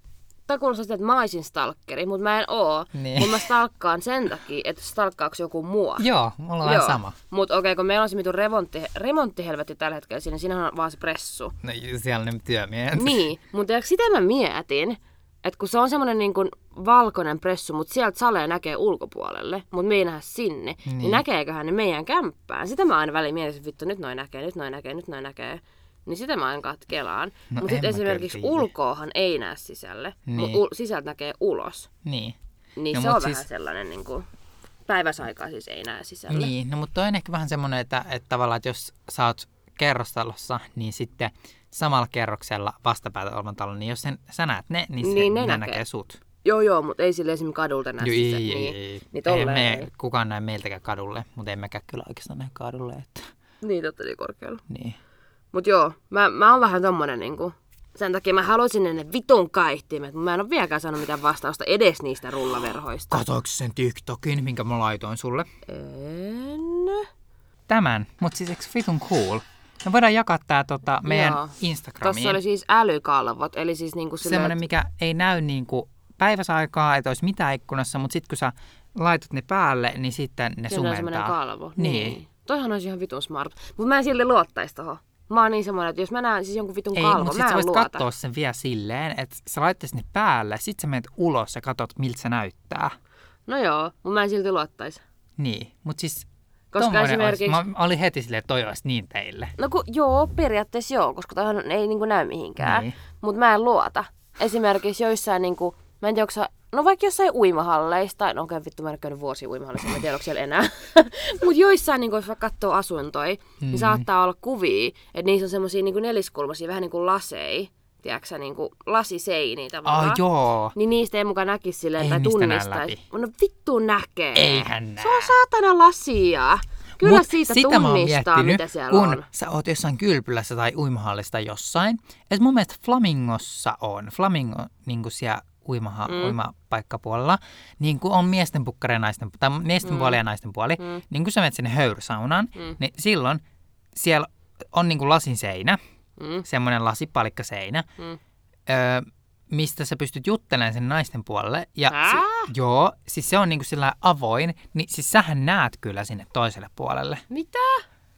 tai kuulostaa sitä, että mä oisin stalkkeri, mutta mä en oo. Niin. Kun mä stalkkaan sen takia, että stalkkaako joku mua. Joo, mulla on vähän sama. Mutta okei, kun meillä on se mitun remontti, remonttihelvetti tällä hetkellä siinä, niin siinähän on vaan se pressu. No siellä ne työmiehet. Niin, mutta sitä mä mietin, että kun se on semmoinen niin kuin valkoinen pressu, mutta sieltä salee näkee ulkopuolelle, mutta me ei nähdä sinne, niin, Niin. niin näkeeköhän ne meidän kämppään? Sitä mä aina väliin mietin, että vittu nyt noin näkee, nyt noin näkee, nyt noin näkee. Niin sitä mä aina katkelaan. mutta No en sitten mä kyllä esimerkiksi tiedä. ulkoahan ei näe sisälle, Niin. mutta ul- sisältä näkee ulos. niin. Niin No se mut on siis... siis- vähän sellainen niin kuin, päiväsaikaa siis ei näe sisälle. Niin, no mutta toi on ehkä vähän semmoinen, että, että tavallaan, että jos sä oot kerrostalossa, niin sitten samalla kerroksella vastapäätä olevan talon, niin jos sen, sä näet ne, niin, se, Niin, ne ne näkee. näkee sut. Joo joo, mutta ei sille esimerkiksi kadulta näe Joo, sisälle. ei, ei, niin, ei. niin ei tolleen me, ei. kukaan näe meiltäkään kadulle, mutta ei mekään kyllä oikeastaan näe kadulle. Että, Niin, totta niin korkealla. niin. Mut joo, mä, mä oon vähän tommonen niinku, sen takia mä haluaisin ne ne vitun kaihtimet, mutta mä en oo vieläkään saanut mitään vastausta edes niistä rullaverhoista. Katoiko sen TikTokin, minkä mä laitoin sulle? En. Tämän, mutta siis eikö vitun cool? Me voidaan jakaa tämä tota, meidän Joo. Instagramiin. Tuossa oli siis älykalvot, eli siis niinku Semmoinen, silleen, mikä ei näy niin kuin päiväsaikaa, että olisi mitään ikkunassa, mutta sitten kun sä laitat ne päälle, niin sitten ne Kyllä on semmoinen sumentaa. kalvo. Niin. Toihan olisi ihan vitun smart. Mutta mä en silti luottaisi tohon. Mä oon niin semmoinen, että jos mä näen siis jonkun vitun Ei, kalvo, mutta mä sitten sä en voisit luota. katsoa sen vielä silleen, että sä laittaisit ne päälle, sit sä menet ulos ja katsot, miltä se näyttää. No joo, mutta mä en silti luottaisi. Niin, mutta siis Koska tommonen esimerkiksi- Olisi, mä olin heti silleen, että toi olisi niin teille. No kun, joo, periaatteessa joo, koska toihan ei niinku näy mihinkään. Niin. Mutta mä en luota. Esimerkiksi joissain niinku, mä en tiedä, onko sä- no vaikka jossain uimahalleista, no okei okay, vittu mä en ole käynyt vuosi uimahalleissa, mä en tiedä, onko siellä enää. Mutta joissain, niinku, jos vaikka katsoo asuntoi, mm. niin saattaa olla kuvia, että niissä on semmoisia niinku neliskulmaisia, vähän niin kuin lasei, tiedätkö niinku lasiseiniä Ah, tavallaan. oh, joo. Niin niistä ei mukaan näkisi silleen Ei tai niistä näe tunnistaisi. läpi. No vittu näkee. Eihän näe. Se on saatana lasia. Kyllä Mut siitä sitä mä oon tunnistaa, miettinyt, mitä siellä kun on. sä oot jossain kylpylässä tai uimahallissa tai jossain. Et mun mielestä Flamingossa on, Flamingo niin kuin siellä uimaha, mm. uimapaikkapuolella, niin kuin on miesten pukkari ja naisten, tai miesten mm. puoli ja naisten puoli, mm. niin kun sä menet sinne höyrysaunaan, mm. niin silloin siellä on niin kuin lasin seinä, mm. semmoinen lasipalikka seinä, mm. öö, mistä sä pystyt juttelemaan sen naisten puolelle. Ja Hää? si- joo, siis se on niinku sillä avoin, niin siis sähän näet kyllä sinne toiselle puolelle. Mitä?